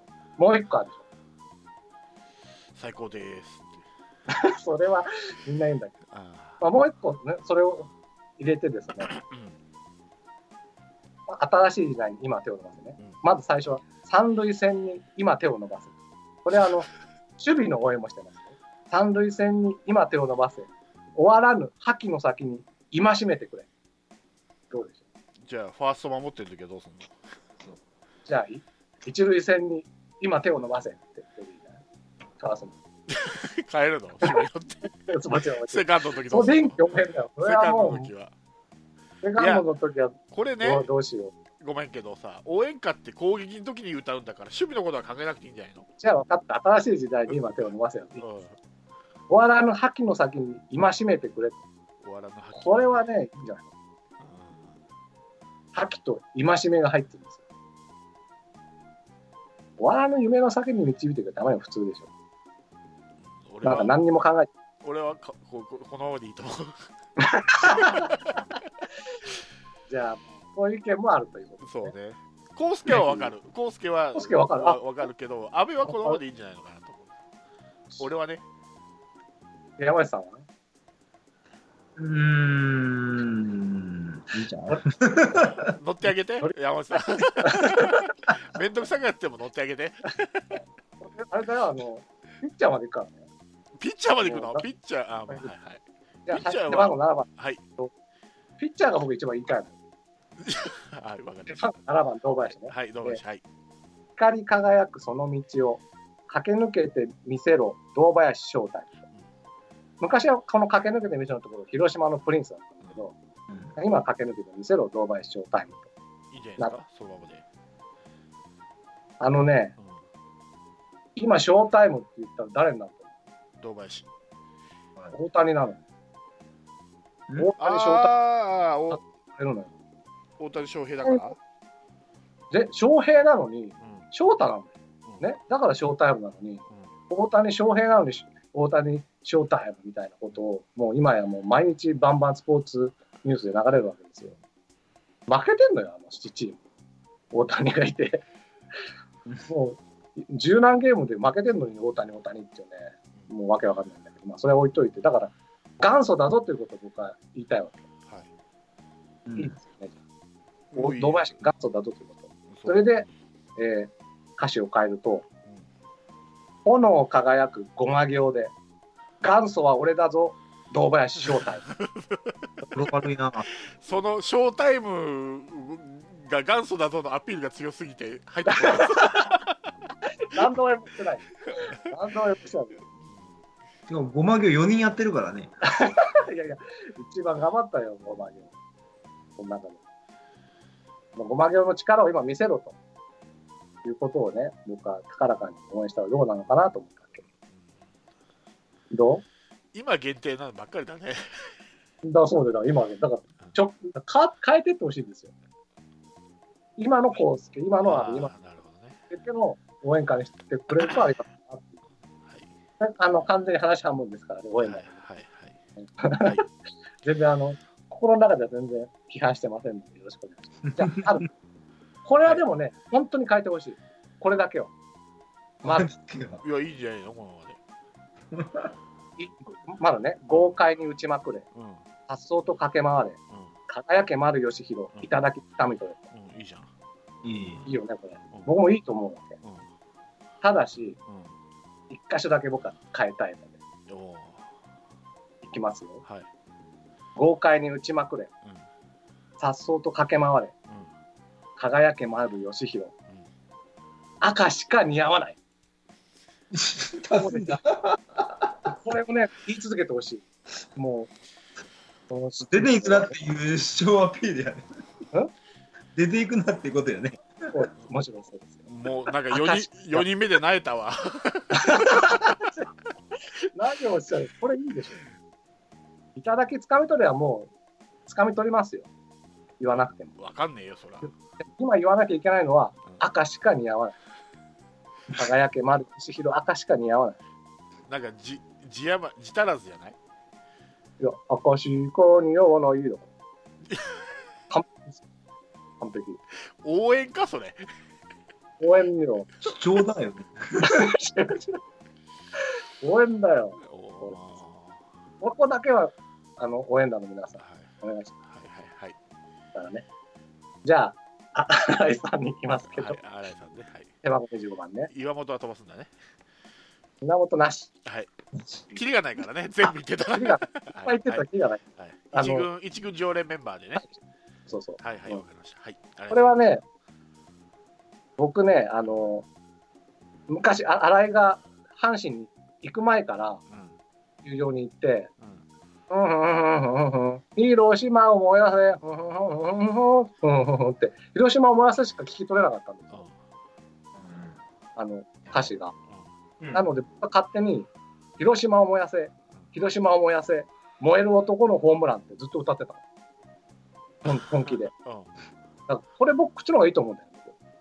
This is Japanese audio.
もう一個あるでし最高ですってょ、 それはみんな言うんだけど、あまあ、もう一個、ね、それを入れてですね、あまあ新しい時代に今手を伸ばせね、うんまず最初は三塁線に今手を伸ばせこれはあの守備の応援もしてますね三塁線に今手を伸ばせ終わらぬ覇気の先に戒めてくれどうでしょうじゃあファースト守ってる時はどうすんの じゃあい一塁線に今手を伸ばせって言ってるじゃない川島変え るの決めよってもちろんもちろ セんカンドの時そうどうすん電の気読めんだよそセれカはンドもの時うはセカンドの時はどこれう,、ねどうしようごめんけどさ応援歌って攻撃の時に歌うんだから守備のことは考えなくていいんじゃないの、じゃあ分かった新しい時代に今手を伸ばせようん、終わらぬ覇気の先に戒めてくれ終わらぬ覇気これはねいいんじゃない覇気と戒めが入ってるんですよ。お笑いの夢の先に導いてくれたまには普通でしょ。うん俺なんかは何にも考えて、俺はかこここのままでいいと思う じゃあ、こういう意見もあるということです、そうね。ねコウスケはわかるコウスケは康介はわかるあわわかるけど安倍はこのままでいいんじゃないのかなと思う俺はね山内さんはね、うーんいいじゃん乗ってあげて山内さ んめんどくさくやっても乗ってあげてあれだよ、あの、ピッチャーまで行くからね。ピッチャーまで行くものうなピッチャー、あ、まあはいはい。じゃピッチャーあ、は背番号7番。はい。ピッチャーが僕一番いいから。はい、わかりまし7番、堂林ねた。。はい、どうもです。はい。光り輝くその道を駆け抜けてみせろ堂林翔太昔はこの駆け抜けてみせろのところ広島のプリンスだったんだけど今は駆け抜けてみせろ堂林翔太いいんじゃないですか、そのままで。あのね今ショータイムって言ったら誰になるうん堂林。の大谷なのん大谷翔太ああ、おってるのよ大谷翔平だから。で翔平なのにうん翔太なのうんねだからショータイムなのに大谷翔平なのに大谷翔太みたいなことをもう今やもう毎日バンバンスポーツニュースで流れるわけですよ。負けてんのよ、あの7チーム。大谷がいて。もう十何ゲームで負けてんのに大谷、大谷ってね、うんもうわけわかんないんだけど、まあ、それは置いといて、だから元祖だぞということを僕は言いたいわはいうんけ。いいですよね。おいいね堂林、元祖だぞということ。それで、えー歌詞を変えると、炎輝くごま行で、元祖は俺だぞ、堂林正体。ローカルいな。そのショータイムが元祖だぞのアピールが強すぎて入ってこない何度もやってない。何度もやってない。しかも、ごま行4人やってるからね。いやいや、一番頑張ったよ、ごま行。この中で。もうごま行の力を今見せろと。いうことをね、僕は高らかに応援したらどうなのかなと思ったわけ。ど今限定なのばっかりだねうだそうでだ、今ね、だから、ちょか変えてってほしいんですよ。今のコースケ、今のああーの、今なるほどね、けの応援歌にしてくれるとありがたいなっていうはいあの完全に話半分ですからね、応援は歌い。はいはい、はい、全然あの、心の中では全然批判してませんので、よろしくお願いします。じゃ あ、ある。これはでもね、本当に変えてほしい。これだけを。ま だ、いやいいんじゃないのこのままでいまだね、豪快に打ちまくれ、うん発想と駆け回れ、輝け丸義弘、いただきたみとれ。うん、うん、いいじゃん、いい。いいよね、これ。うん僕もいいと思うわけ。うんただし、うん一箇所だけ僕は変えたいので、おーいきますよ。はい、豪快に打ちまくれ、うん発想と駆け回れ、うん輝け丸義弘、うん赤しか似合わない。足す んだこれをね、言い続けてほしい。もう、どうし出ていくなっていう主張アピールやねん。出ていくなってことよね。もちろんそうですよ。もうなんか4人 ,4 人目でなえたわ何をおっしゃるこれいいでしょ。いただきつかみ取りはもう、つかみ取りますよ。言わなくても。わかんねえよそら、うん今言わなきゃいけないのは、赤しか似合わない。輝け丸、石広、赤しか似合わない。なんかじじやばじたらずじゃないいや、赤しか似合わ ないよ。完璧ですよ。完璧。応援かそれ応援見ろ。主張だよね。応援だよ。おーここだけは、あの、応援団の皆さん、はいお願いします。はいはいからね。じゃあ、あ新井さんに行きますけはいはどい、新井さんねはい手番号25番ね。岩本は飛ばすんだね。胸元なし。はい。キリがないからね、全部言ってたキリら。が、いっぱい言ってたキリがない。はいあ一の軍一軍常連メンバーでね。そうそう。はいはい、うんわかりました。はい。ありこがとれうはね、僕ね、あの、昔、あ新井が阪神に行く前からございます球場に行って、うんうんうんうんうんうんうん、広島を燃やせ、うんうんうんうんうんうんうんって、広島を燃やせしか聞き取れなかったんですよ、あの歌詞が。なので、僕は勝手に、広島を燃やせ、広島を燃やせ、燃える男のホームランってずっと歌ってたの。本本気で。だうんうんからこれ僕、こっちの方がいいと思うんだよね。